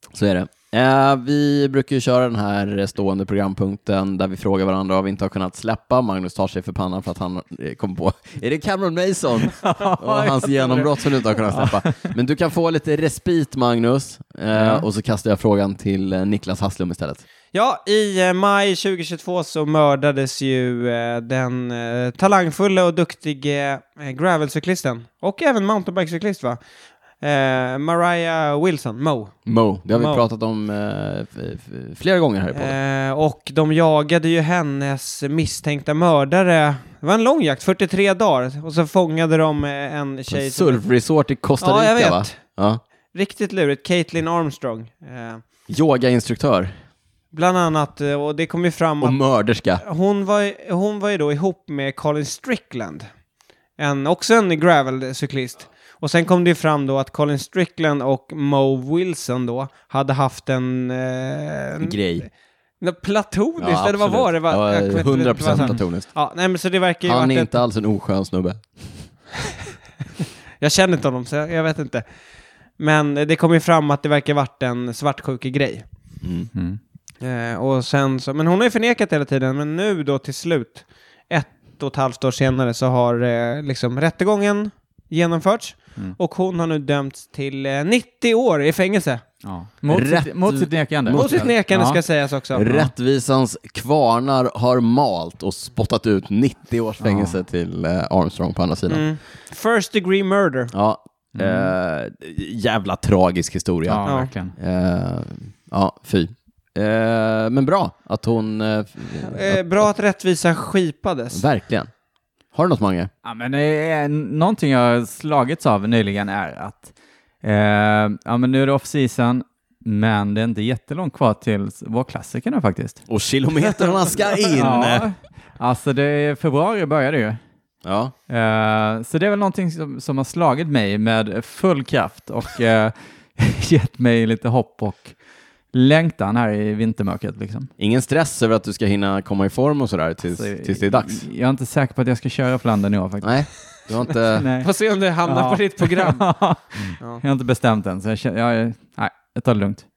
Så är det. Eh, vi brukar ju köra den här stående programpunkten där vi frågar varandra vad vi inte har kunnat släppa. Magnus tar sig för pannan för att han eh, kom på, är det Cameron Mason och hans genombrott som du inte har kunnat släppa? Men du kan få lite respit Magnus eh, Ja. och så kastar jag frågan till eh, Niklas Hasslum istället. Ja, i eh, maj 2022 så mördades ju eh, den eh, talangfulla och duktige eh, gravelcyklisten och även mountainbikecyklist va? Eh, Mariah Wilson, Mo. Mo, det har vi Mo. pratat om eh, f- f- flera gånger här i podden. Eh, och de jagade ju hennes misstänkta mördare. Det var en lång jakt, 43 dagar. Och så fångade de eh, en På en tjej som... surfresort i Costa Ja, Rica jag vet. va? Ja. Riktigt lurigt, Caitlin Armstrong. Eh, Yogainstruktör bland annat, eh, och det kom ju fram att och mörderska. hon var, ju- hon var ju då ihop med Colin Strickland, en, också en gravelcyklist. Och sen kom det ju fram då att Colin Strickland och Mo Wilson då hade haft en... Eh, en Grej. en platoniskt, eller vad absolut. var det? Va- jag kommer Ja, inte- det 100% var så här- platoniskt. Ja, nej men så det verkar ju Han varit är ett- inte alls en oskön snubbe. Jag känner inte honom, så jag jag vet inte. Men eh, det kom ju fram att det verkar varit en svartsjukegrej. Mm. Eh, och sen så, men hon har ju förnekat hela tiden, men nu då till slut, ett och ett halvt år senare, så har eh, liksom rättegången genomförts. Mm. Och hon har nu dömts till eh, 90 år i fängelse. Ja. Mot, Rätt- sitt, mot sitt nekande. Mot sitt nekande ska sägas också. Rättvisans kvarnar har malt och spottat ut 90 års fängelse till eh, Armstrong på andra sidan. Mm. First degree murder. Ja, eh, jävla tragisk historia. Ja, Ja. verkligen. Eh, ja fy. Eh, men bra att hon... Eh, f- Eh, bra att rättvisa skipades. verkligen. Har du något Mange? Ja, men det är någonting jag slagits av nyligen är att eh, ja, men nu är det off-season, men det är inte jättelångt kvar till vårklassikerna faktiskt. Och kilometrarna ska in! Ja, alltså det är februari börjar det ju. Ja. Eh, så det är väl någonting som, som har slagit mig med full kraft och eh, gett mig lite hopp och längtan här i vintermörkret. Liksom. Ingen stress över att du ska hinna komma i form och sådär tills, Alltså, Så- tills det är dags? Jag är inte säker på att jag ska köra Flandern i år faktiskt. Nej, du har inte... Nej. Får se om det hamnar Ja. på ditt program. jag har inte bestämt än, så jag, känner, jag, nej, jag tar det lugnt.